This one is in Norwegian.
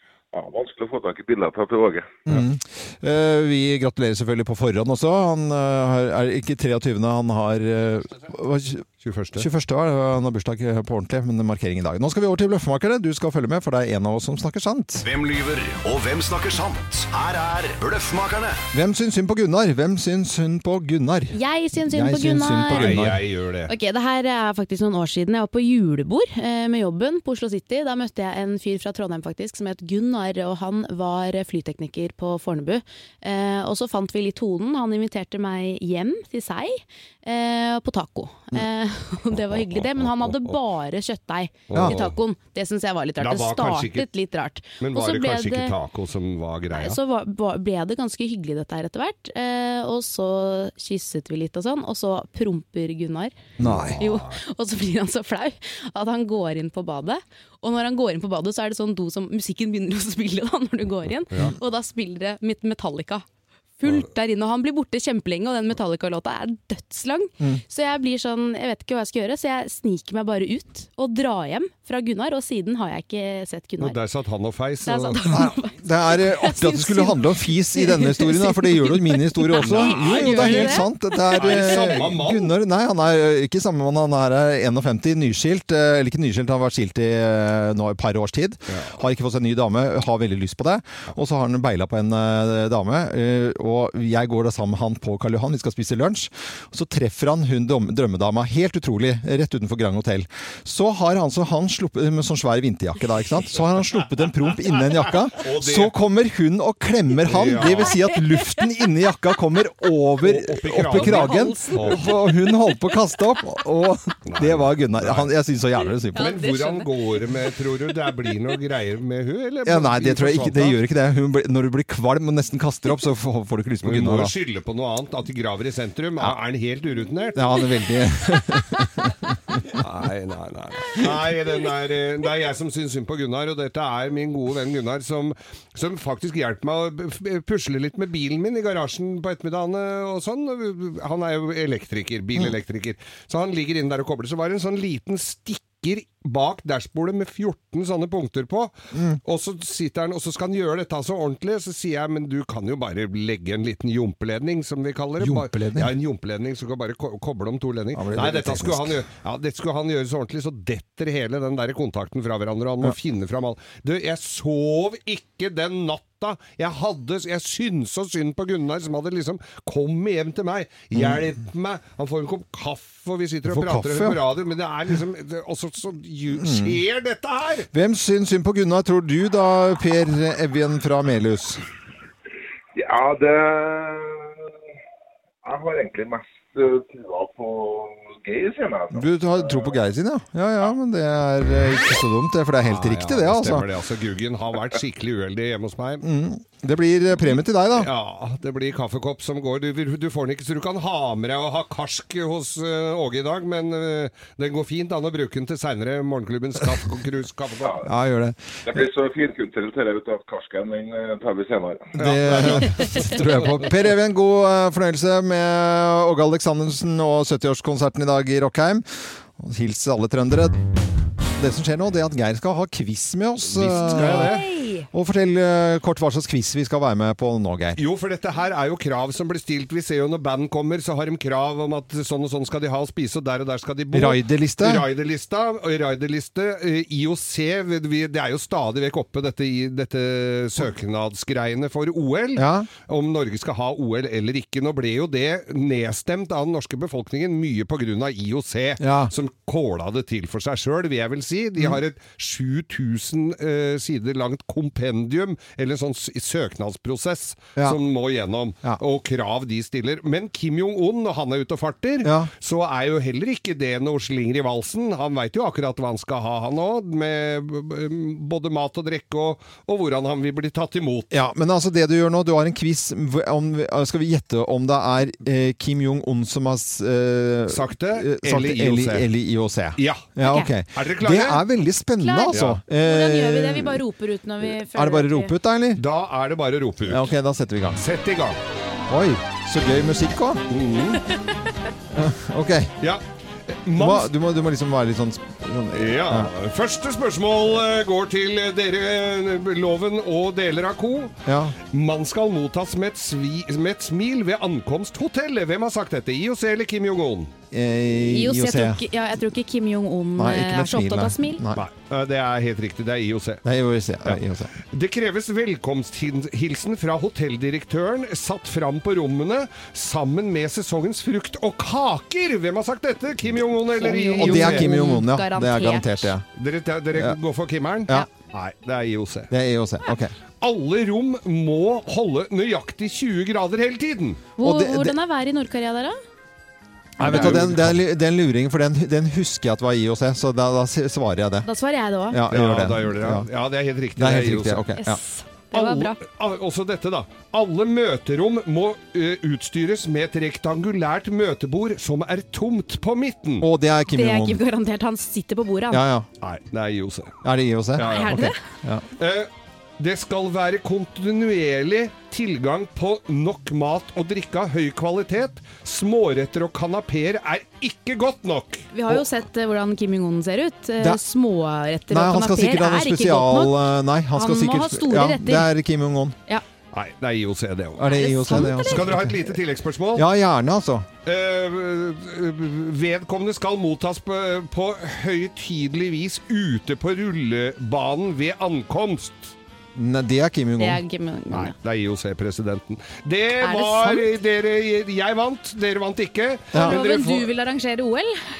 ja, vanskelig å få tak i billetter til Åge. Mm. Mhm. Eh, vi gratulerer selvfølgelig på forhånd også. Han eh, har- er ikke 23., han har eh, hva- 21. 21. var det, han har bursdag eh, på ordentlig, men det er markering i dag. Nå skal vi over til Bløffmakerne. Du skal følge med, for det er en av oss som snakker sant. Hvem lyver, og hvem snakker sant? Her er Bløffmakerne. Hvem syns synd på Gunnar? Hvem syns synd på Gunnar? Jeg syns synd Jeg på syns synd på Gunnar. Gunnar. Nei, jeg gjør det. Ok, Det her er faktisk noen år siden. Jeg var på julebord eh, med jobben på Oslo City. Da møtte jeg en fyr fra Trondheim faktisk som het Gunnar, og han var eh, flytekniker på Fornebu. Eh, og så fant vi litt tonen. Han inviterte meg hjem til seg eh, på taco. Eh, og det var hyggelig, det. Men han hadde bare kjøttdeig Ja. til tacoen. Det syns jeg var litt Da rart. Det var kanskje ikke- startet litt rart. Men Og så var det ble kanskje ikke det- taco som var greia? så var, var, ble det ganske hyggelig dette her etter hvert. Eh, og så kysset vi litt og sånn, og så promper Gunnar. Nei. Jo, og så blir han så flau at han går inn på badet. Og når han går inn på badet, så er det sånn do som musikken begynner å spille da, når du går inn. Ja. Og da spiller det mitt Metallica. Fullt der inne, og han blir borte kjempelenge, og den Metallica-låta er dødslang. Mm. Så jeg blir sånn, jeg vet ikke hva jeg skal gjøre, så jeg sniker meg bare ut og drar hjem fra Gunnar, og siden har jeg ikke sett Og Gunnar. der satt han og feis. Der satt og- han og Det er eh, artig at det skulle handle om fis i denne historien, da, for det gjør det jo i min historie også. Jo, Nei, jo, det er gjør det? helt sant. Det er, Er det eh, samme mann? Gunnar Nei, han er eh, ikke samme mann. Han er eh, 51, nyskilt. eh, Eller ikke nyskilt, han har vært skilt i eh, nå et par års tid. Har ikke fått seg ny dame, har veldig lyst på det. Og så har han beila på en eh, dame, eh, og jeg går da sammen med han på Karl Johan, vi skal spise lunsj. Og så treffer han hun dom- drømmedama, helt utrolig, rett utenfor Grand Hotel. Så har han, så han sluppet, med sånn svær vinterjakke da, ikke sant? Så har han sluppet en promp innen jakka. Og det- Så kommer hun og klemmer han. Ja. Det vil si at luften inni jakka kommer over opp i opp i kragen. kragen. Og hun holdt på å kaste opp, og det var Gunnar. Han, jeg syns så jævlig synd på Men hvordan går det med, tror du? Det blir noe greier med hun, eller? ja, Nei, det tror jeg ikke. Det Forsvant gjør ikke det. Hun blir- når du blir kvalm og nesten kaster opp, så får får du ikke lyst hun? på Vi må Gunnar. jo Da. skylde på noe annet, at de graver i sentrum. Er han helt urutinert? Ja, han er veldig Nei, nei, nei. Nei, den er, eh, det er jeg som syns synd på Gunnar, og dette er min gode venn Gunnar som, som faktisk hjelper meg å b- f- pusle litt med bilen min i garasjen på ettermiddagene og sånn. Han er jo elektriker, bilelektriker, så han ligger inne der og kobler. Så var det en sånn liten stikker bak dashbordet med 14 sånne punkter på, og så sitter han, og så skal han gjøre dette så ordentlig, så sier jeg, men du kan jo bare legge en liten jumpeledning, som vi kaller det. Bare- Jumpeledning? Ja, en jumpeledning, så du kan bare ko koble om to ledninger. blir Nei, veldig dette skulle teknisk. han gjøre. Ja, det skulle han gjøre så ordentlig, så detter hele den der kontakten fra hverandre. og Han må finne fram alt. Du, jeg sov ikke den natta! Jeg hadde, jeg syntes så synd på Gunnar, som hadde liksom Kom hjem til meg! Hjelp meg! Han får en kopp kaffe, og vi sitter Han og får prater kaffe, ja. på radio, men det er liksom det- Og så, så ju- skjer dette her! Hvem syns synd på Gunnar, tror du da, Per Evjen fra Melhus? Ja, det Jeg har egentlig mest eh, trua på Geir, sier jeg. altså. Du har tro på Geir sin, ja? Ja ja, men det er eh, ikke så dumt, det. For det er helt Ja, riktig, ja, det, altså. Stemmer det, altså. Guggen har vært skikkelig uheldig hjemme hos meg. Mm. Det blir eh, premie til deg, da. Ja, det blir kaffekopp som går. Du, du får den ikke, så du kan ha med deg og ha karsk hos eh, Åge i dag, men eh, den går fint an å bruke den til seinere morgenklubbens kaffekrus kaffekopp. Ja, gjør det. Det blir så finkulturelt dette vet du, at karsken den eh, tar vi senere. Det tror jeg på. Per Even, god eh, fornøyelse med Åge Aleksandersen og 70-årskonserten i dag i Rockheim. Og Hils alle trøndere. Det som skjer nå, det er at Geir skal ha quiz med oss. Visst skal jeg det. Eh, Og fortell eh, kort hva slags quiz vi skal være med på nå, Geir. Jo, for dette her er jo krav som blir stilt. Vi ser jo når band kommer, så har de krav om at sånn og sånn skal de ha å spise, og der og der skal de bo. Raiderliste. Raiderlista. og Raiderliste. eh, IOC. vi- vi- Det er jo stadig vekk oppe, dette, i- dette søknadsgreiene for OL. Om Norge skal ha OL eller ikke. Nå ble jo det nedstemt av den norske befolkningen mye pga. IOC, som kåla det til for seg sjøl, vil jeg vel si. De har et 7000 eh, sider langt kompendium, eller en sånn s- søknadsprosess, Ja. som må gjennom, og krav de stiller. Men Kim Jong-un, når han er ute og farter, så er jo heller ikke det noe slinger i valsen. Han veit jo akkurat hva han skal ha, han òg, med mm, både mat og drikke og, og hvordan han vil bli tatt imot. Ja, men altså det du gjør nå, du har en quiz. hvor- Om, eh, skal vi gjette om det er eh, Kim Jong-un som har eh, Sagt det, eh, sagt eller det, IOC. Eller, eller IOC. Ja. ok. Ok. Er dere klare? Det er veldig spennende, Klar. altså. Hvordan gjør vi det? Eh, Vi bare roper ut når vi føler Er det bare å at vi- rope ut, da, eller? Da er det bare å rope ut. Ja, ok, da setter vi i gang. Sett i gang. Oi, så gøy musikk òg. Ok. Ja. Du må, du, må, du må liksom være litt sånn, sånn Ja. Første spørsmål eh, går til dere, eh, Loven og deler av co. Ja. Man skal mottas med et, svi, med et smil ved ankomst hotellet. Hvem har sagt dette? IOC eller Kim Jong-un? Eh, IOC, jeg tror, ikke, ja, jeg tror ikke Kim Jong-un Nei, ikke eh, med er så smil, opptatt nei. av smil. Nei, eh, det er helt riktig. Det er IOC. Det er IOC. Ja. IOC. Det kreves velkomsthilsen fra hotelldirektøren satt fram på rommene sammen med sesongens frukt og kaker. Hvem har sagt dette? Kim Jong-un eller IOC? Og det er Kim Jong-un, ja. Det er garantert, ja. Dere, dere Ja. går for Kimmeren? Ja. Nei, det er IOC. Det er IOC. Ok. Alle rom må holde nøyaktig 20 grader hele tiden. Hvor, hvordan er været i Nord-Korea der, da? Nei, vet du, hva, den, den, den luringen, for den, den husker jeg at var IOC, så da, da svarer jeg det. Da svarer jeg det òg. Ja, jeg gjør det. da gjør det, ja. ja, det er helt riktig. Det er helt riktig, IOC. ok. Ja. Yes. Det var bra. Alle, også dette, da. Alle møterom må ø, utstyres med et rektangulært møtebord som er tomt på midten. Og det er Kim Det er Jong-un. ikke garantert. Han sitter på bordet, han. Ja, ja. Nei, det er IOC. Er det IOC? Ja, ja. Er det det? Ja. Eh, Det skal være kontinuerlig tilgang på nok mat og drikke av høy kvalitet. Småretter og kanapeer er ikke godt nok. Vi har jo sett eh, hvordan Kim Jong-un ser ut. Eh, Det er- Småretter Nei, og han skal kanapeer sikkert ha noe er ikke godt spesial nok. eh, Nei, han skal Han må sikkert ha store ja, retter. Det er Kim Jong-un. Ja. Nei, det er IOC, det òg. Er det IOC, det også? Skal dere ha et lite tilleggsspørsmål? Ja, gjerne, altså. Eh, vedkommende skal mottas på, på høytidelig vis ute på rullebanen ved ankomst. Nei, det er Kim Det Jong-un. er Kim Jong-un. Nei, ja. det er IOC-presidenten. Det det var sant? dere Jeg vant, dere vant ikke. Ja. Men dere Loven, du får vil arrangere OL?